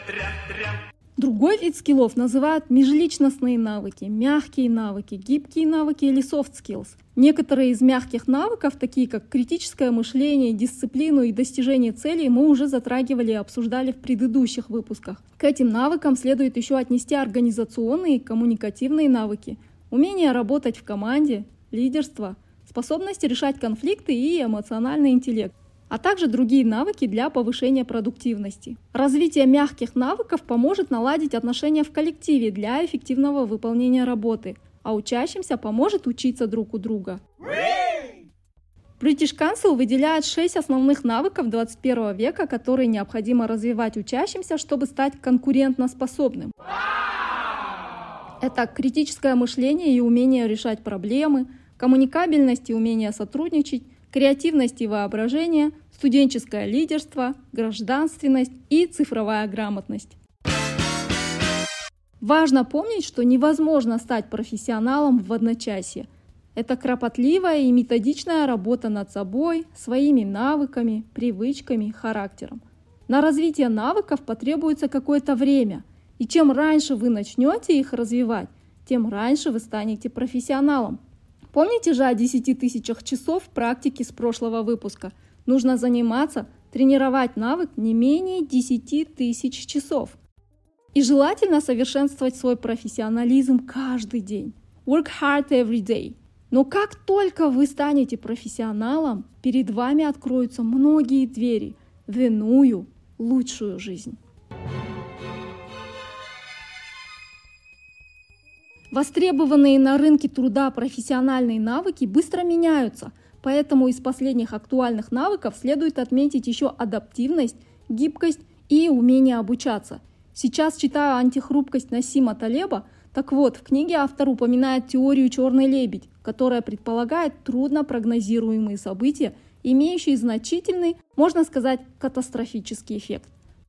Другой вид скиллов называют межличностные навыки, мягкие навыки, гибкие навыки или soft skills. Некоторые из мягких навыков, такие как критическое мышление, дисциплину и достижение целей, мы уже затрагивали и обсуждали в предыдущих выпусках. К этим навыкам следует еще отнести организационные и коммуникативные навыки, умение работать в команде, лидерство, способность решать конфликты и эмоциональный интеллект а также другие навыки для повышения продуктивности. Развитие мягких навыков поможет наладить отношения в коллективе для эффективного выполнения работы, а учащимся поможет учиться друг у друга. British Council выделяет шесть основных навыков 21 века, которые необходимо развивать учащимся, чтобы стать конкурентоспособным. Это критическое мышление и умение решать проблемы, коммуникабельность и умение сотрудничать, креативность и воображение, студенческое лидерство, гражданственность и цифровая грамотность. Важно помнить, что невозможно стать профессионалом в одночасье – это кропотливая и методичная работа над собой, своими навыками, привычками, характером. На развитие навыков потребуется какое-то время, и чем раньше вы начнете их развивать, тем раньше вы станете профессионалом. Помните же о 10 тысячах часов практики с прошлого выпуска? Нужно заниматься, тренировать навык не менее 10 тысяч часов. И желательно совершенствовать свой профессионализм каждый день. Work hard every day – но как только вы станете профессионалом, перед вами откроются многие двери в иную, лучшую жизнь. Востребованные на рынке труда профессиональные навыки быстро меняются, поэтому из последних актуальных навыков следует отметить еще адаптивность, гибкость и умение обучаться. Сейчас читаю «Антихрупкость» Насима Талеба – так вот, в книге автор упоминает теорию «Черный лебедь», которая предполагает трудно прогнозируемые события, имеющие значительный, можно сказать, катастрофический эффект.